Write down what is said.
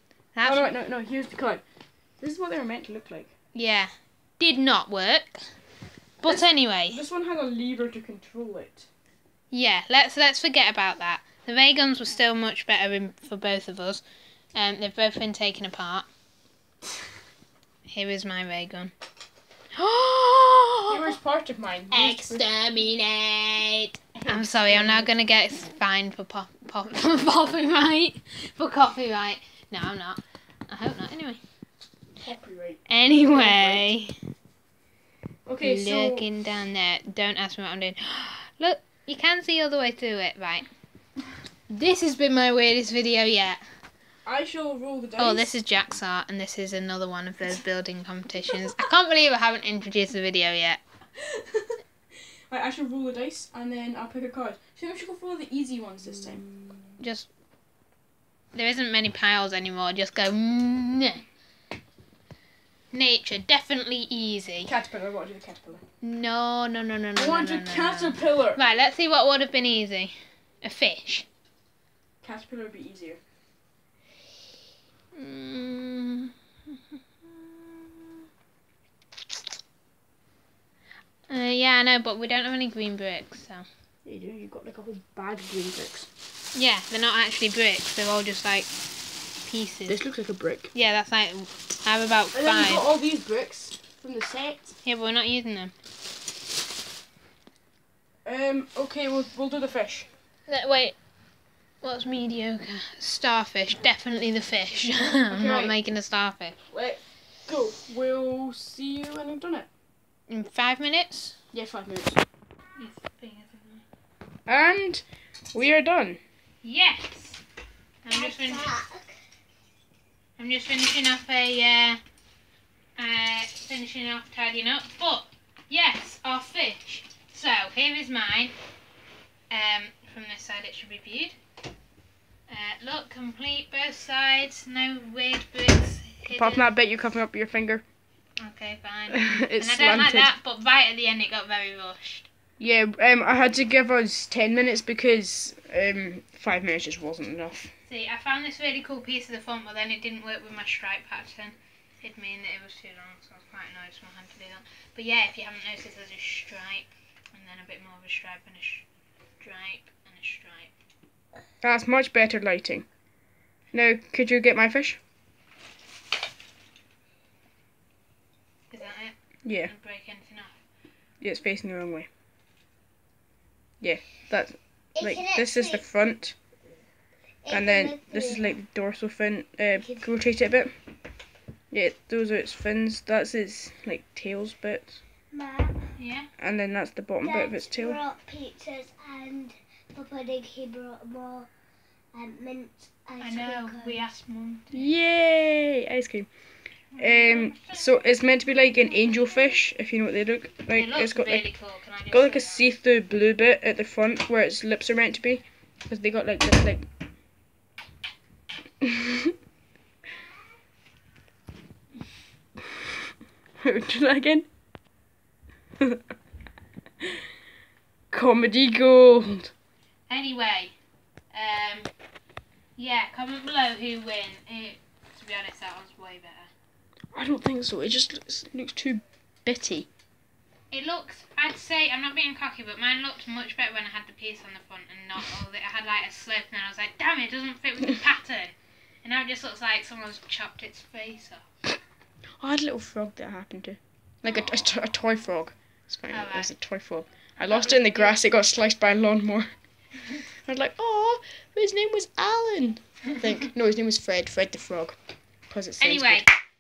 That's, Oh, no, no, no, here's the card. This is what they were meant to look like. Yeah. Did not work. But anyway, This one had a lever to control it. yeah, let's let's forget about that. The ray guns were still much better in, for both of us. Um, they've both been taken apart. Here is my ray gun. Here was part of mine. Exterminate. I'm sorry, I'm now gonna get fined for pop, pop, for copyright. For copyright. No, I'm not. I hope not. Anyway. Copyright. Anyway. Okay, so looking down there. Don't ask me what I'm doing. Look, you can see all the way through it. Right. This has been my weirdest video yet. I shall roll the oh, dice. Oh, this is Jacksar, and this is another one of those building competitions. I can't believe I haven't introduced the video yet. right, I shall roll the dice and then I'll pick a card. So I should go for of the easy ones this time. Just there isn't many piles anymore. Just go. "Meh." Nature definitely easy. Caterpillar. I want to do the caterpillar. No, no, no, no, no. I want no, a no, no. caterpillar. Right, let's see what would have been easy. A fish. Caterpillar would be easier. Mm. Uh, yeah, I know, but we don't have any green bricks, so. Yeah, you do. You've got like a whole bag of green bricks. Yeah, they're not actually bricks. They're all just like pieces. This looks like a brick. Yeah, that's like I have about And then you've got five. all these bricks from the set. Yeah, but we're not using them. Um. Okay, we'll we'll do the fish. Wait, what's mediocre? Starfish, definitely the fish. I'm not making a starfish. Let go. We'll see you when I've done it. In five minutes. Yeah, five minutes. And we are done. Yes. I'm just fin- I'm just finishing off a uh, uh, finishing off tidying up. But yes, our fish. So here is mine. Um, from this side it should be viewed. Uh, look, complete both sides. No weird bricks. Apart from that bit, you're covering up your finger. Okay, fine. it's and I don't like slanted. that, but right at the end it got very rushed. Yeah, um, I had to give us ten minutes because um, five minutes just wasn't enough. See, I found this really cool piece of the font, but then it didn't work with my stripe pattern. It'd mean that it was too long, so I was quite annoyed so I had to do that. But yeah, if you haven't noticed, there's a stripe, and then a bit more of a stripe, and a stripe, and a stripe. That's much better lighting. Now, could you get my fish? Is that it? Yeah, Don't break anything off. yeah, it's facing the wrong way. Yeah, that's like this is the front, and then this is like the dorsal fin. Uh, rotate it a bit. Yeah, those are its fins. That's its like tails bits, Matt, Yeah? and then that's the bottom bit of its Dad tail. brought pizzas and Papa Nick he brought more um, mint ice cream. I know, cream we asked Mum. Yay! Ice cream. Um, so it's meant to be like an angelfish, if you know what they look It like. looks It's got really like cool, can I got like a see-through blue bit at the front where its lips are meant to be, because they got like this like. Do that again. Comedy gold. That? Anyway, um, yeah, comment below who win. It, to be honest, that one's way better. I don't think so. It just looks, looks too bitty. It looks, I'd say, I'm not being cocky, but mine looked much better when I had the piece on the front and not all the, I had like a slope and then I was like, damn it, doesn't fit with the pattern. And now it just looks like someone's chopped its face off. I had a little frog that happened to. Like a, a, a toy frog. It's fine. Oh, It was a toy frog. I lost it in the grass. It got sliced by a lawnmower. I was like, oh, his name was Alan. I think. No, his name was Fred. Fred the frog. Because it sounds Anyway, good.